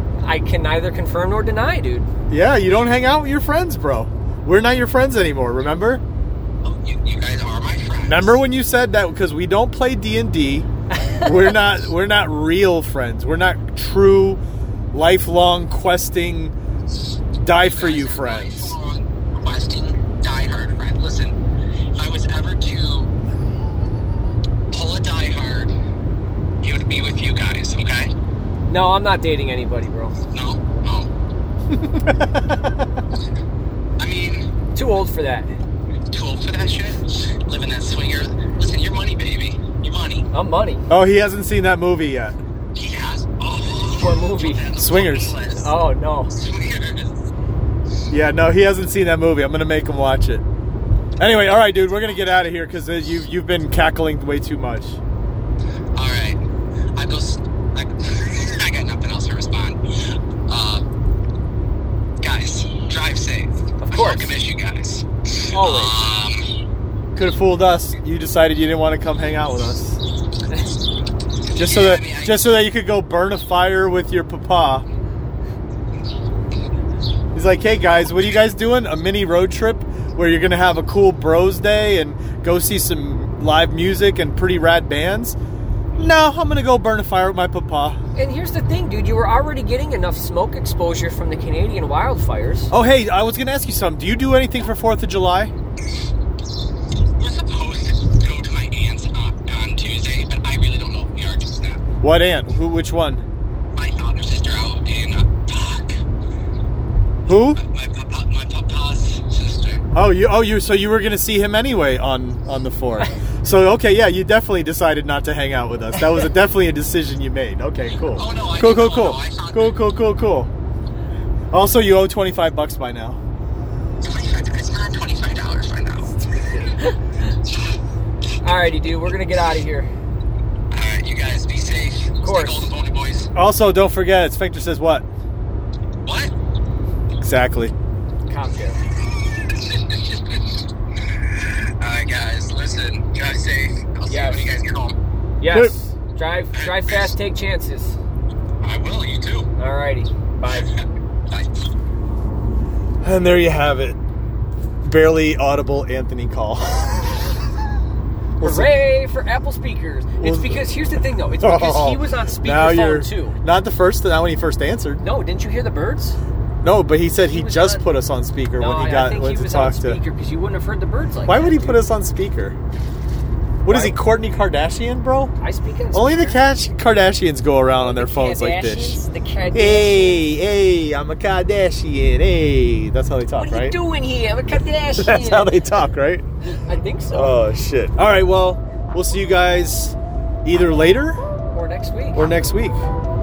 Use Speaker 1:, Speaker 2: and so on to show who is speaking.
Speaker 1: I can neither confirm nor deny, dude.
Speaker 2: Yeah, you don't hang out with your friends, bro. We're not your friends anymore. Remember?
Speaker 3: Oh, you, you guys are my friends.
Speaker 2: Remember when you said that? Because we don't play D and D. We're not. We're not real friends. We're not true, lifelong questing, die for you friends.
Speaker 3: Lifelong, Questing diehard friend. Listen, if I was ever to pull a diehard, it would be with you guys, okay?
Speaker 1: No, I'm not dating anybody, bro.
Speaker 3: No? No. I mean,
Speaker 1: Too old for that.
Speaker 3: too old for that shit. Living that swinger. Listen, your money, baby. Your money.
Speaker 1: I'm money.
Speaker 2: Oh, he hasn't seen that movie yet.
Speaker 3: He has. Oh,
Speaker 1: What movie?
Speaker 2: Swingers.
Speaker 3: Oh.
Speaker 1: Oh no.
Speaker 3: Swingers.
Speaker 2: Yeah, no, he hasn't seen that movie. I'm gonna make him watch it. Anyway, all right, dude, we're gonna get out of here because you've you've been cackling way too much.
Speaker 3: All right. I go. s- I, I got nothing else to respond. Uh, guys, drive safe. Of
Speaker 1: course.
Speaker 3: I'm gonna miss you guys.
Speaker 1: Always.
Speaker 3: Um,
Speaker 2: Could have fooled us. You decided you didn't want to come hang out with us. Just so that just so that you could go burn a fire with your papa. He's like, hey guys, what are you guys doing? A mini road trip where you're gonna have a cool bros day and go see some live music and pretty rad bands. No, I'm gonna go burn a fire with my papa.
Speaker 1: And here's the thing, dude. You were already getting enough smoke exposure from the Canadian wildfires.
Speaker 2: Oh, hey, I was gonna ask you something. Do you do anything for Fourth of July?
Speaker 3: We're supposed to go to my aunt's on, on Tuesday, but I really don't know if we are just now.
Speaker 2: What aunt? Who? Which one?
Speaker 3: My father's sister out in uh, fuck.
Speaker 2: Who?
Speaker 3: My papa, my papa's sister.
Speaker 2: Oh, you. Oh, you. So you were gonna see him anyway on on the fourth. So okay, yeah, you definitely decided not to hang out with us. That was a, definitely a decision you made. Okay, cool.
Speaker 3: Oh, no, I
Speaker 2: cool, cool,
Speaker 3: didn't- oh,
Speaker 2: cool,
Speaker 3: no, I saw
Speaker 2: cool, cool, cool, cool. Also, you owe twenty five bucks by now.
Speaker 3: Twenty-five. It's not twenty-five dollars right now.
Speaker 1: Alrighty, dude. We're gonna get out of here.
Speaker 3: All right, you guys, be safe. Of
Speaker 1: course.
Speaker 3: Stay golden pony boys.
Speaker 2: Also, don't forget, Spectre says what?
Speaker 3: What?
Speaker 2: Exactly.
Speaker 1: Cop there.
Speaker 3: All right, guys, listen. Drive safe. I'll see you
Speaker 1: Yes.
Speaker 3: when you guys get home.
Speaker 1: Yes. Drive, drive fast. Take chances.
Speaker 3: I will. You too.
Speaker 1: Alrighty. Bye.
Speaker 3: Bye.
Speaker 2: And there you have it. Barely audible Anthony call.
Speaker 1: Hooray for Apple speakers! It's because here's the thing, though. It's because he was on
Speaker 2: Oh. Now you're
Speaker 1: speakerphone too.
Speaker 2: Not the first. Not when he first answered.
Speaker 1: No, didn't you hear the birds?
Speaker 2: No, but he said he,
Speaker 1: He was
Speaker 2: just
Speaker 1: on-
Speaker 2: put us on speaker
Speaker 1: No,
Speaker 2: when
Speaker 1: I-
Speaker 2: he got
Speaker 1: I think
Speaker 2: went
Speaker 1: he
Speaker 2: to
Speaker 1: was on
Speaker 2: talk to.
Speaker 1: speaker because you wouldn't have heard the birds like
Speaker 2: Why
Speaker 1: that,
Speaker 2: would he
Speaker 1: dude.
Speaker 2: put us on speaker? What is
Speaker 1: Why?
Speaker 2: he, Courtney Kardashian, bro?
Speaker 1: I speak on
Speaker 2: Only the
Speaker 1: speaker.
Speaker 2: Kash- Kardashians go around on their phones like this.
Speaker 1: Kardashians, The Kardashians.
Speaker 2: Hey, hey, I'm a Kardashian. Hey, that's how they talk,
Speaker 1: what are
Speaker 2: right?
Speaker 1: you doing here? I'm a Kardashian.
Speaker 2: That's how they talk, right?
Speaker 1: I think so.
Speaker 2: Oh shit! All right, well, we'll see you guys either later
Speaker 1: or next week.
Speaker 2: Oh. or next week.